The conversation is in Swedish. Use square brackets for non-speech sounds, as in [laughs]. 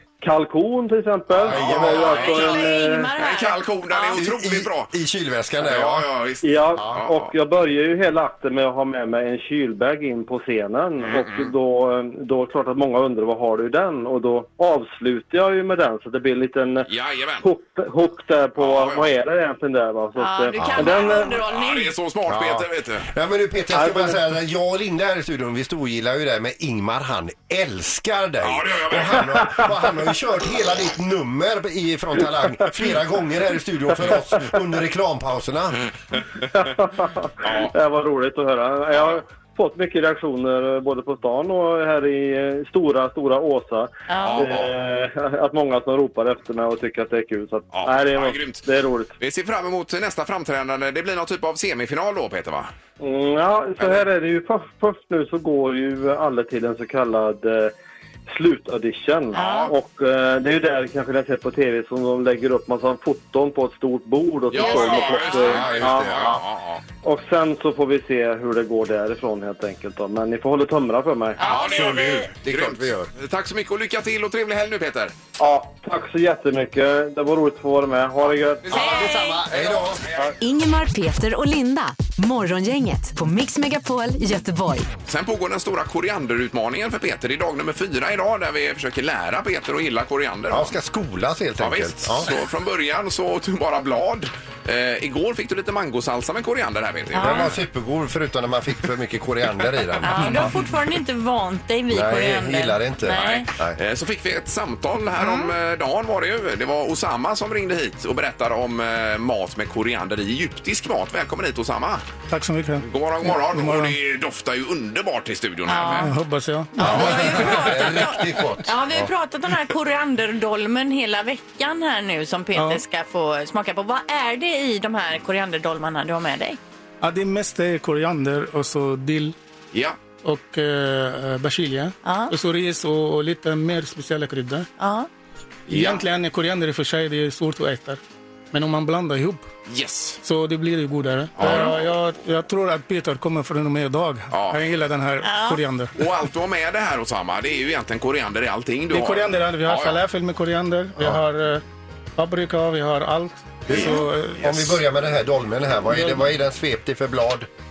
kalkon till exempel. Det var ju alltså en, Eller eh, Ingmar En här. kall ko, den är otroligt bra. Äh. I, i kylväskan där Ja, ja, visst. Ja, och jag börjar ju hela akten med att ha med mig en kylbag in på scenen. Och då, då är det klart att många undrar vad har du i den? Och då avslutar jag ju med den så det blir en liten Jajamän. hook, hook där på Ja, ja. vad är det egentligen där va? Så att, Ja, eh, du kan den, bara eh, Ja, underhållning. det är så smart, Peter, vet du. Ja men du Peter, jag Ja, ska bara men- säga att jag och Linda här i studion, vi storgillar ju dig men Ingmar han älskar dig. Ja, det gör jag och med. han, har, och han har ju kört hela ditt nummer i, från Talang flera gånger här i studion för oss under reklampauserna. Mm. det var roligt att höra. Jag har fått mycket reaktioner eh, både på stan och här i eh, stora, stora Åsa. Ja. Eh, [laughs] att många som ropar efter mig och tycker att det är kul. Så att, Ja, nej, det, ja, är, grymt. det är roligt. Vi ser fram emot nästa framträdande. Det blir någon typ av semifinal då, Peter, va? Mm, ja, så här är det ju. Först, först nu så går ju alla till en så kallad eh, slutaudition. Ja. Och eh, det är ju där kanske ni har sett på tv som de lägger upp massa foton på ett stort bord. Och så står de och ja, plockar- just det. Ja, just det. eh, Ja. Ja, ja, ja. Och sen så får vi se hur det går därifrån helt enkelt. Då. Men ni får hålla tumrar för mig. Ja, Ja, det gör vi. Det är klart vi gör. Tack så mycket och lycka till och trevlig helg nu, Peter. tack så jättemycket. Det var roligt att få vara med. Ha det gött! Hej då! Ingemar, Peter och Linda. Morgongänget på Mix Megapol Göteborg. Sen pågår den stora korianderutmaningen för Peter. Det är dag nummer fyra idag där vi försöker lära Peter att gilla koriander. Ja, ska skolas helt Ja, enkelt. visst. Så från början så åt du bara blad. Eh, igår fick du lite mangosalsa med koriander här vet du. Den var supergod förutom när man fick för mycket koriander i den. Ja, du har fortfarande inte vant dig vid Nej, koriander. gillar det inte. Nej. Nej. Eh, Så fick vi ett samtal här om Mm. eh, dagen var det ju. Det var Osama som ringde hit och berättade om eh, mat med koriander i egyptisk mat. Välkommen hit Osama. Tack så mycket. God morgon, god morgon. God morgon. Och det doftar ju underbart i studion här. Jag hoppas jag. Ja, vi har ju Det är pratat om- Riktigt gott. Ja, vi har ju pratat om den här korianderdolmen hela veckan här nu som Peter Ja. ska få smaka på. Vad är det i de här korianderdolmarna du har med dig? Ja, det mesta är koriander och så dill Ja. och eh, basilja. Ja. Och så ris och, och lite mer speciella kryddor. Ja. Egentligen är koriander i och för sig det är svårt att äta. Men om man blandar ihop Yes. så det blir det godare. Ja. Jag, jag tror att Peter kommer från och med idag. Ja. Han gillar den här koriander. Och allt du har med det här Osama, det är ju egentligen koriander i allting du Det är har. koriander, vi har Ja, ja. falafel med koriander, vi har eh, paprika, vi har allt. Så, eh, Mm. Om vi börjar med den här dolmen här, vad är, det, vad är den svept i för blad?